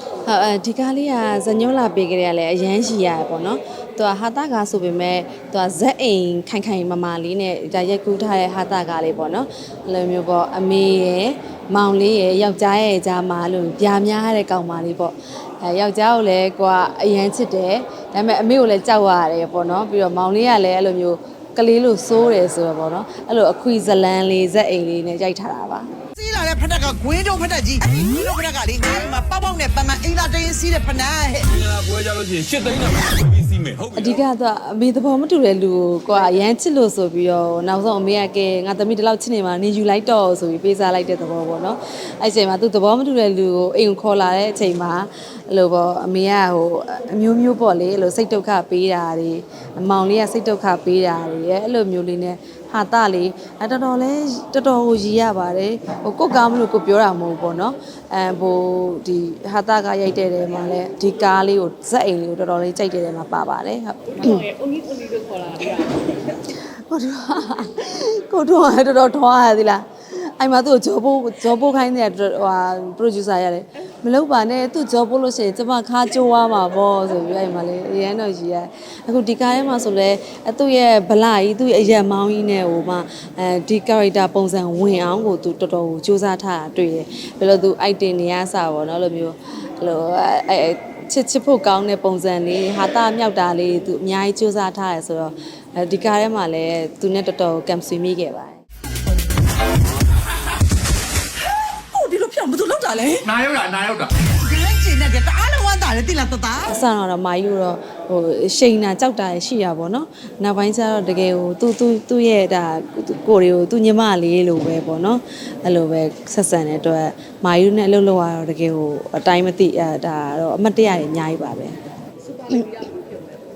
ဟုတ်အဲဒီကားလေးကဇညွန်းလာပေးကြရလဲအရန်ရှိရတယ်ပေါ့နော်သူကဟာတာကားဆိုပေမဲ့သူကဇက်အိမ်ခိုင်ခိုင်မမာလေးနဲ့ဒါရိုက်ကူးထားတဲ့ဟာတာကားလေးပေါ့နော်အဲ့လိုမျိုးပေါ့အမေရယ်မောင်လေးရယ်ယောက်ျားရဲ့ကြားမှာလို့ပြာများတဲ့ကောင်မလေးပေါ့အဲယောက်ျားကိုလည်းကိုကအရန်ချစ်တယ်ဒါပေမဲ့အမေကိုလည်းကြောက်ရတယ်ပေါ့နော်ပြီးတော့မောင်လေးကလည်းအဲ့လိုမျိုးကလေးလို့စိုးတယ်ဆိုတော့ပေါ့နော်အဲ့လိုအခွေဇလန်းလေးဇက်အိမ်လေးနဲ့ရိုက်ထားတာပါစီးလာတဲ့ဖက်တက်ကဂွင်းတုံးဖက်တက်ကြီးဂွင်းတုံးဖက်ကလေငါ့မှာ ပေါက်ပေါက်နဲ့ပမန်အင်္ဂါတင်းစီးတဲ့ဖနက်ဟဲ့မင်္ဂလာပွဲကြလို့ရှိရင်ရှစ်သိန်းနဲ့ပြီးစီမယ်ဟုတ်အဓိကတော့အမေသဘောမတူတဲ့လူကိုကိုကအရန်ချစ်လို့ဆိုပြီးတော့နောက်ဆုံးအမေကကဲငါသမီးဒီလောက်ချစ်နေမှာနေယူလိုက်တော့ဆိုပြီးပေးစားလိုက်တဲ့သဘောပေါ့နော်အဲ့ဒီအချိန်မှာသူသဘောမတူတဲ့လူကိုအိမ်ကိုခေါ်လာတဲ့အချိန်မှာအဲ့လိုပေါ့အမေကဟိုအမျိုးမျိုးပေါ့လေအဲ့လိုစိတ်ဒုက္ခပေးတာတွေအမောင်လေးကစိတ်ဒုက္ခပေးတာတွေရဲ့အဲ့လိုမျိုးလေးနဲ့ ဟာတာလေးအတော်တော်လဲတော်တော်ကိုရည်ရပါတယ်ဟိုကိုကောင်းမလို့ကိုပြောတာမဟုတ်ဘူးပေါ့နော်အဲဟိုဒီဟာတာကရိုက်တဲ့တဲမှာလဲဒီကားလေးကိုဇက်အိမ်လေးကိုတော်တော်လေးကြိုက်တဲ့တဲမှာပါပါတယ်ဟုတ်ဟုတ်ရဲ့ only only လို့ခေါ်လာတာကိုတို့ကိုတို့ကတော်တော်ထွားရသေးလား အဲ့မှာသူ့ကိုဂျောပိုးဂျောပိုးခိုင်းတဲ့ဟိုဟာ producer ရတယ်မလုပ်ပါနဲ့သူ့ဂျောပိုးလို့ရှိရင်ကျမခါကြိုးသွားမှာပေါ့ဆိုပြီးအဲ့မှာလေအရန်တော့ရည်ရအခုဒီကားထဲမှာဆိုလဲအသူ့ရဲ့ဗလာကြီးသူ့ရဲ့အရက်မောင်းကြီးနဲ့ဟိုမှအဲဒီ character ပုံစံဝင်အောင်ကိုသူတော်တော်ကိုစူးစမ်းထားတာတွေ့တယ်ဘယ်လိုသူ item နေရစပါဘောနော်အဲ့လိုမျိုးအဲ့လိုအဲအဲချစ်ချစ်ဖို့ကောင်းတဲ့ပုံစံလေးဟာတာမြောက်တာလေးသူအများကြီးစူးစမ်းထားရဆိုတော့အဲဒီကားထဲမှာလည်းသူနဲ့တော်တော်ကံဆွေးမိခဲ့ပါတယ် တာလဲနာရောက်တာနာရောက်တာဂန်းကျင်နဲ့ကတအားလုံးဝမ်းတာလေတိလာတတာအဆန်တော့မာယူတော့ဟိုရှိန်တာကြောက်တာရှိရပါတော့။နောက်ပိုင်းကျတော့တကယ်ဟိုသူသူသူ့ရဲ့ဒါကိုတွေကိုသူညီမလေးလိုပဲပေါ့နော်။အဲ့လိုပဲဆက်ဆံတဲ့အတွက်မာယူနဲ့အလုပ်လုပ်ရတော့တကယ်ဟိုအတိုင်းမသိအဲဒါတော့အမတ်တရတွေအများကြီးပါပဲ။